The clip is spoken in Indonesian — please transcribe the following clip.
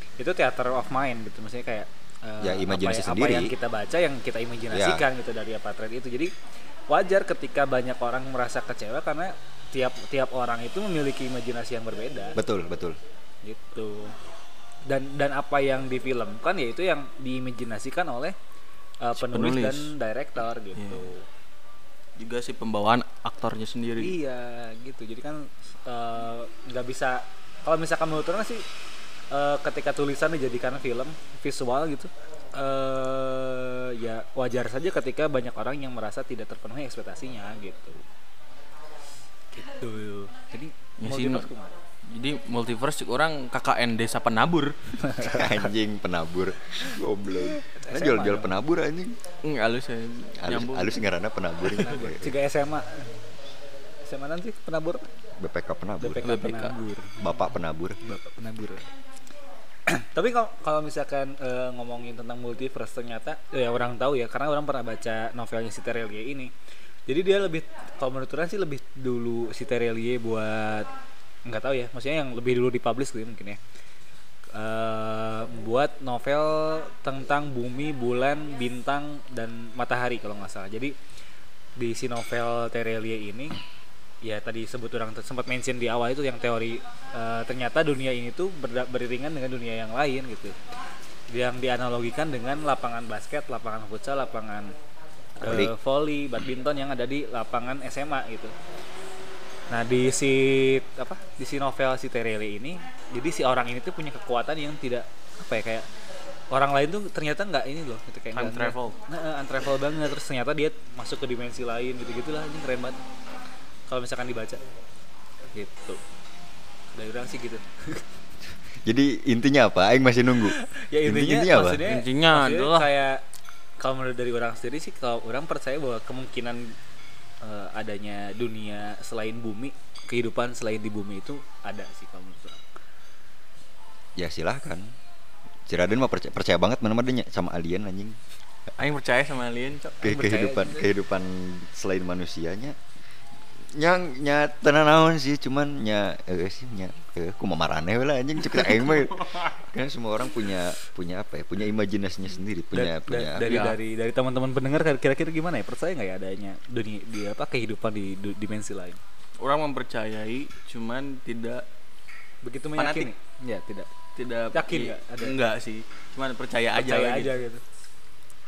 itu theater of mind gitu. Maksudnya kayak eh, Ya, imajinasi apa, sendiri. apa yang kita baca yang kita imajinasikan gitu dari apa thread itu. Jadi wajar ketika banyak orang merasa kecewa karena tiap tiap orang itu memiliki imajinasi yang berbeda Betul, betul. gitu dan dan apa yang difilmkan yaitu yang diimajinasikan oleh uh, Si penulis, penulis. dan director gitu Juga sih pembawaan aktornya sendiri. iya gitu jadi kan uh, nggak bisa kalau misalkan menurut orang sih uh, ketika tulisan dijadikan film visual gitu eh ya wajar saja ketika banyak orang yang merasa tidak terpenuhi ekspektasinya gitu gitu jadi Ya sih? Jadi multiverse orang KKN desa penabur. anjing penabur. Goblok. Nah, SMA jual-jual dong. penabur anjing. Enggak halus ya. Halus halus ngaranna penabur. Jika SMA SMA nanti penabur BPK penabur. BPK, BPK. penabur Bapak penabur. Bapak penabur tapi kalau misalkan eh, ngomongin tentang multiverse ternyata ya orang tahu ya karena orang pernah baca novelnya si Terelie ini. Jadi dia lebih kalau menurut orang sih lebih dulu si Terelie buat nggak tahu ya maksudnya yang lebih dulu dipublish gitu mungkin ya. Eh, buat novel tentang bumi bulan bintang dan matahari kalau nggak salah. Jadi di si novel Terelie ini ya tadi sebut orang sempat mention di awal itu yang teori eh, ternyata dunia ini tuh berda- beriringan dengan dunia yang lain gitu yang dianalogikan dengan lapangan basket, lapangan futsal, lapangan eh, Volley. badminton yang ada di lapangan SMA gitu. Nah di si apa di si novel si Terele ini, jadi si orang ini tuh punya kekuatan yang tidak apa ya kayak orang lain tuh ternyata nggak ini loh gitu kayak nggak- Untravel. Nah, untravel banget terus ternyata dia masuk ke dimensi lain gitu gitulah ini keren banget kalau misalkan dibaca gitu dari orang sih gitu Jadi intinya apa? Aing masih nunggu. ya intinya, apa? maksudnya, Intinya maksudnya adalah- kayak kalau menurut dari orang sendiri sih kalau orang percaya bahwa kemungkinan eh, adanya dunia selain bumi kehidupan selain di bumi itu ada sih kalau menurut orang Ya silahkan. Ciraden mah percaya, percaya banget mana dia sama alien anjing. Aing percaya sama alien, Cok. Ke, percaya kehidupan juga. kehidupan selain manusianya yang nya tenan naon sih cuman nya eh sih nya eh ku marane lah anjing cek aing mah kan semua orang punya punya apa ya punya imajinasinya sendiri punya Da- punya da- dari Ya. dari dari teman-teman pendengar kira-kira gimana ya percaya nggak ya adanya dunia di apa kehidupan di du- dimensi lain Orang mempercayai, cuman tidak begitu Fanatik. meyakini ya tidak tidak Yakin nggak ada? Enggak sih, cuman percaya aja percaya lah aja gitu. gitu